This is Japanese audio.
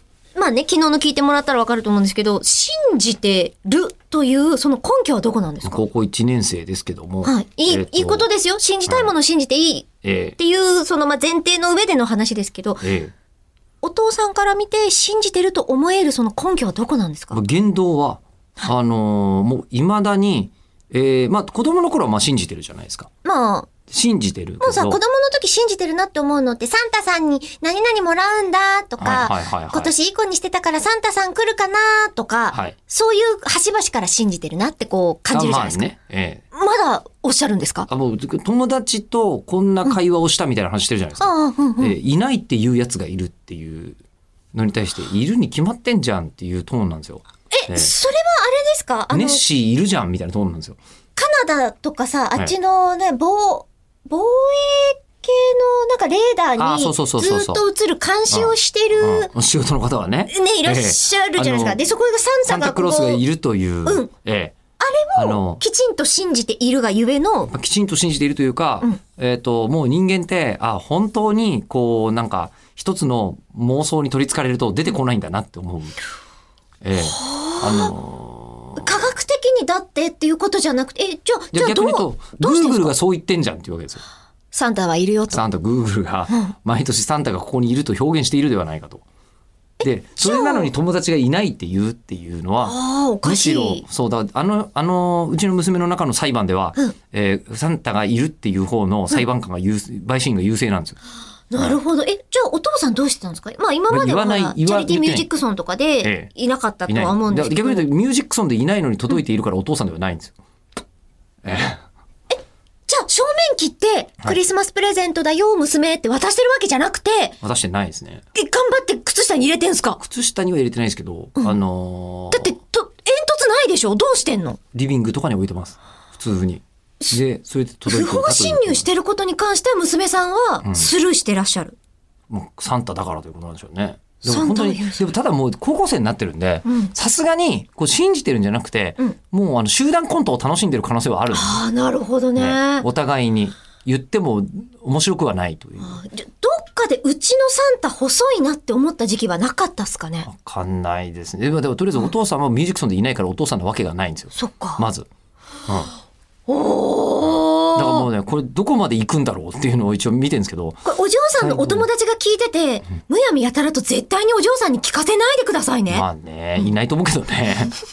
まあね、昨日の聞いてもらったらわかると思うんですけど、信じてるという、その根拠はどこなんですか高校1年生ですけども、はい。いい、えーといいことですよ。信じたいものを信じていいっえていう、その、まあ、前提の上での話ですけど、ーえーお父さんから見て信じてると思えるその根拠はどこなんですか言動は、あのーもう未だに、えーまあ子供の頃はまあ信じてるじゃないですか。まあ、信じてるもうけさ、子供どの、時信じてるなって思うのって、サンタさんに何々もらうんだとか、はいはいはいはい今年いい子にしてたからサンタさん来るかなとか、はいそういう端々から信じてるなってこう感じるじゃないですか。まあね、えーまだおっしゃるんですかああもう友達とこんな会話をしたみたいな話してるじゃないですか。あ、うんうん。でいないっていうやつがいるっていうのに対して、いるに決まってんじゃんっていうトーンなんですよ。ええ、ーそれはあれですかあの、ネッシーいるじゃんみたいなトーンなんですよ。カナダとかさ、いあっちのね、防、防衛系のなんかレーダーあそうそうそうそうにずっと映る監視をしてる、うん仕事の方はね。ね、いらっしゃるじゃないですええあか。ので、そこがササンンタがタこクうロースがいるという。うんええあれあものきちんと信じているがゆえの、まあきちんと信じているというか、うんえっ、と、もう人間って、あ、本当に、こう、なんか、一つの妄想に取り憑かれると出てこないんだなって思う。ええあのー科学的にだってっていうことじゃなくて、え、じゃあ、じじゃゃああ逆どに言ううと、どうしてです Google かがそう言ってんじゃんっていうわけですよ。サンタはいるよと。サンタ、Google が、毎年サンタがここにいると表現しているではないかと。で、それなのに友達がいないって言うっていうのは、ああ、おかむししい。ろそうだあのあのうちの娘の中の裁判では、うんえーサンタがいるっていう方の裁判官が優、陪審員が優勢なんですよ。なるほど。え、じゃあお父さんどうしてたんですかまあ今までは、まあチ言わない言ャわリティーミュージックソンとかでええいなかったといないは思うんですけど。逆に言うとミュージックソンでいないのに届いているからお父さんではないんですよ。じゃあ正面切って、クリスマスプレゼントだよ、娘って渡してるわけじゃなくて、え渡してないですね。頑張って靴下に入れてんすか靴下には入れてないですけど、あのーだって、と、煙突ないでしょどうしてんのリビングとかに置いてます普通に。でそれで不届いてい法侵入してることに関しては娘さんはスルーしてらっしゃる。もうサンタだからということなんでしょうね。でサンも本タ当のに優勢でもただもう高校生になってるんでうんさすがにこう信じてるんじゃなくて、うんもうあの集団コントを楽しんでる可能性はあるんですよああ、なるほどね。ねあ、お互いに言っても面白くはないという。ーじゃどっかでうちのサンタ細いなって思った時期はなかったっすかねわかんないですね。でもでもとりあえずお父さんはミュージックソンでいないからお父さんなわけがないんですよ。そっか。まず。うん。おだからーもうね、これどこまで行くんだろうっていうのを一応見てるんですけど、これお嬢さんのお友達が聞いてて、むやみやたらと絶対にお嬢さんに聞かせないでくださいね。まあね、いないと思うけどね。悲